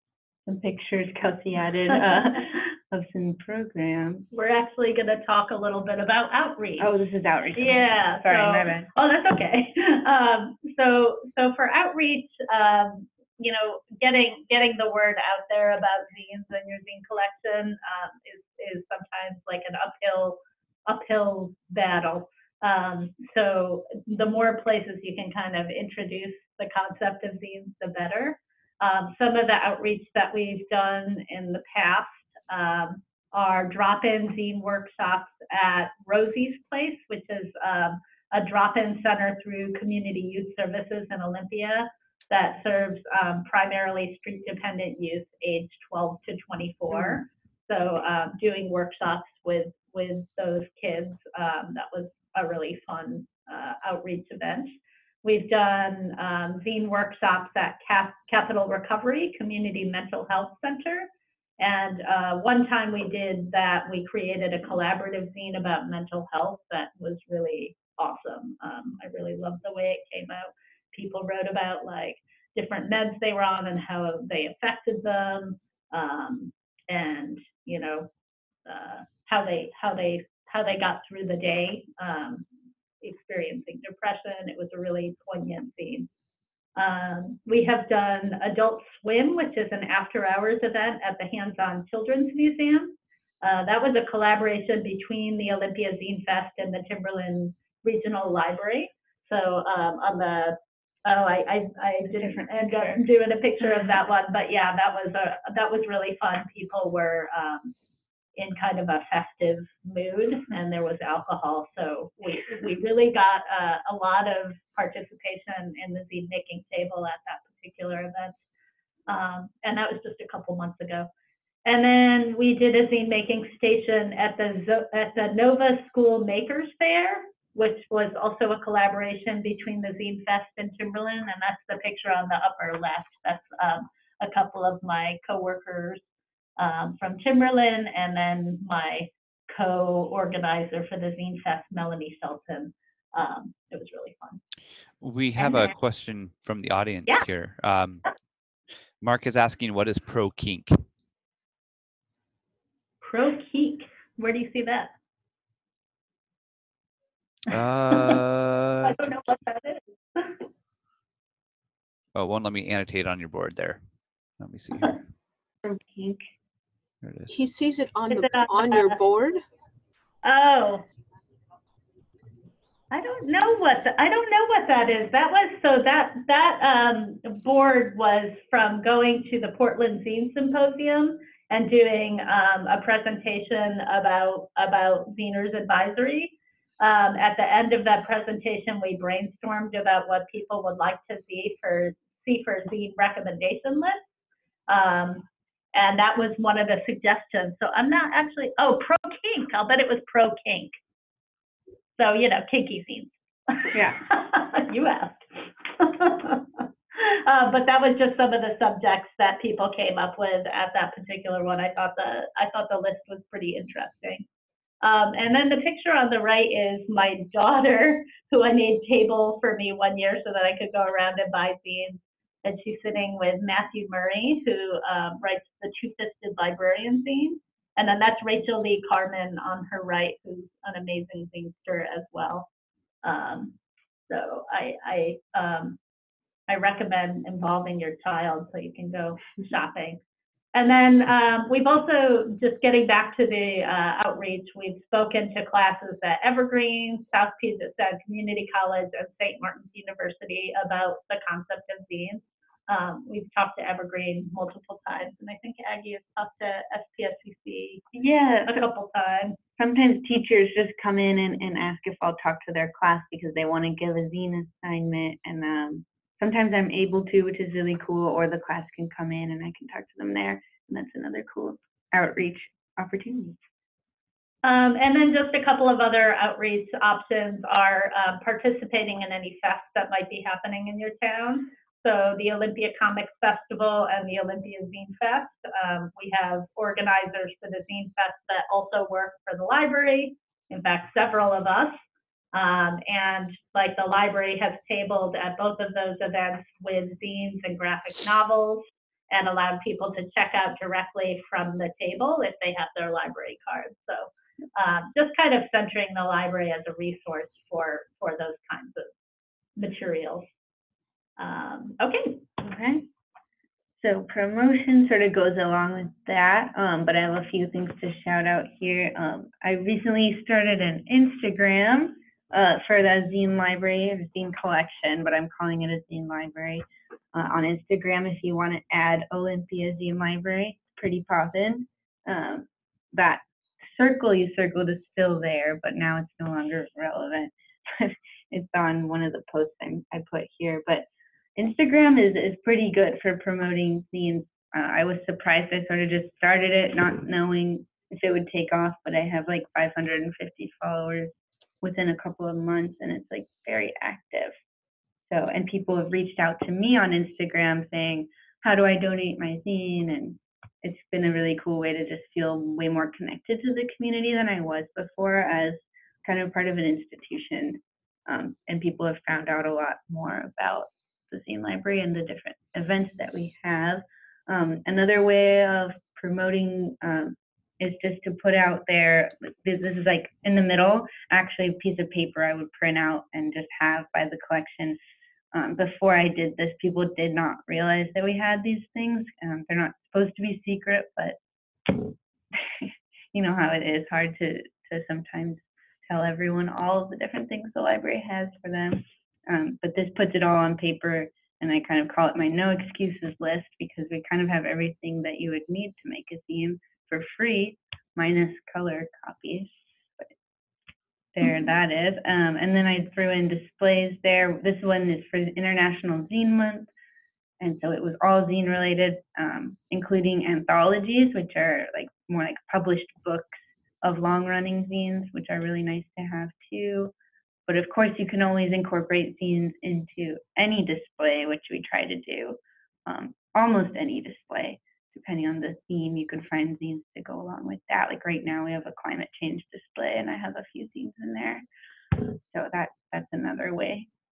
some pictures Kelsey added uh, of some programs. We're actually going to talk a little bit about outreach. Oh, this is outreach. Yeah. Sorry, so- my bad. Oh, that's okay. Um, so, so for outreach, um, you know, getting getting the word out there about zines and your zine collection um, is is sometimes like an uphill uphill battle. Um, so the more places you can kind of introduce the concept of zines, the better. Um, some of the outreach that we've done in the past um, are drop-in zine workshops at Rosie's Place, which is um, a drop-in center through Community Youth Services in Olympia that serves um, primarily street-dependent youth aged 12 to 24. So um, doing workshops with with those kids, um, that was a really fun uh, outreach event. We've done um, zine workshops at Cap- Capital Recovery Community Mental Health Center. And uh, one time we did that, we created a collaborative zine about mental health that was really awesome. Um, I really loved the way it came out. People wrote about like different meds they were on and how they affected them, um, and you know uh, how they how they how they got through the day um, experiencing depression. It was a really poignant theme. Um, we have done Adult Swim, which is an after hours event at the Hands On Children's Museum. Uh, that was a collaboration between the Olympia Zine Fest and the Timberland Regional Library. So um, on the oh, I I, I didn't Different end up doing a picture of that one, but yeah, that was a that was really fun. People were um, in kind of a festive mood, and there was alcohol, so we we really got uh, a lot of participation in the zine making table at that particular event, um, and that was just a couple months ago. And then we did a zine making station at the at the Nova School Makers Fair, which was also a collaboration between the Zine Fest and Timberland, and that's the picture on the upper left. That's um, a couple of my coworkers um, from Timberland, and then my co-organizer for the Zine Fest, Melanie Shelton. Um, it was really fun. We have And a question from the audience Yeah. here. Um, Mark is asking, what is pro kink? Pro Keek, where do you see that? Uh, I don't know what that is. oh, won't let me annotate on your board there. Let me see here. From Pink. There it is. He sees it on Is the, it on on your board? Oh. I don't know what, the- I don't know what that is. That was, so that, that, um, board was from going to the Portland Zine Symposium and doing, um, a presentation about, about Ziner's Advisory. Um, at the end of that presentation, we brainstormed about what people would like to see for, see for zine recommendation lists. Um, and that was one of the suggestions. So I'm not actually, oh, pro kink. I'll bet it was pro kink. So, you know, kinky zines. Yeah. you asked. uh, but that was just some of the subjects that people came up with at that particular one. I thought the I thought the list was pretty interesting. Um, and then the picture on the right is my daughter, who I made table for me one year so that I could go around and buy zines and she's sitting with Matthew Murray, who um, writes the Two Fisted Librarian zine. And then that's Rachel Lee Carmen on her right, who's an amazing zinester as well. Um, so I I um, I recommend involving your child so you can go shopping. And then um, we've also just getting back to the uh, outreach. We've spoken to classes at Evergreen, South Puget Sound Community College, and St. Martin's University about the concept of zines. Um, we've talked to Evergreen multiple times, and I think Aggie has talked to SPSCC Yeah, a couple times. sometimes teachers just come in and, and ask if I'll talk to their class because they want to give a zine assignment. And um, sometimes I'm able to, which is really cool, or the class can come in and I can talk to them there. And that's another cool outreach opportunity. Um, and then just a couple of other outreach options are um, participating in any fest that might be happening in your town. So the Olympia Comics Festival and the Olympia Zine Fest. Um, we have organizers for the Zine Fest that also work for the library. In fact, several of us. Um, and like the library has tabled at both of those events with zines and graphic novels. and allowed people to check out directly from the table if they have their library card. So um, just kind of centering the library as a resource for, for those kinds of materials. Um, okay, Okay. So promotion sort of goes along with that, um, but I have a few things to shout out here. Um, I recently started an Instagram uh, for the zine library or zine collection, but I'm calling it a zine library uh, on Instagram. If you want to add Olympia Zine Library, it's pretty poppin'. Um, that circle you circled is still there, but now it's no longer relevant. it's on one of the posts I, I put here, but Instagram is, is pretty good for promoting zines. Uh, I was surprised. I sort of just started it, not knowing if it would take off, but I have like 550 followers within a couple of months, and it's like very active. So, and people have reached out to me on Instagram saying, "How do I donate my zine?" And it's been a really cool way to just feel way more connected to the community than I was before, as kind of part of an institution. Um, and people have found out a lot more about the Zine Library and the different events that we have. Um, another way of promoting um, is just to put out there, this, this is like in the middle, actually a piece of paper I would print out and just have by the collection. Um, before I did this, people did not realize that we had these things. Um, they're not supposed to be secret, but you know how it is hard to, to sometimes tell everyone all of the different things the library has for them. Um, but this puts it all on paper, and I kind of call it my no excuses list because we kind of have everything that you would need to make a zine for free, minus color copies. But there, that is. Um, and then I threw in displays there. This one is for International Zine Month, and so it was all zine related, um, including anthologies, which are like more like published books of long running zines, which are really nice to have too. But of course, you can always incorporate zines into any display, which we try to do, um, almost any display. Depending on the theme, you can find zines to go along with that. Like right now, we have a climate change display, and I have a few zines in there. So that that's another way.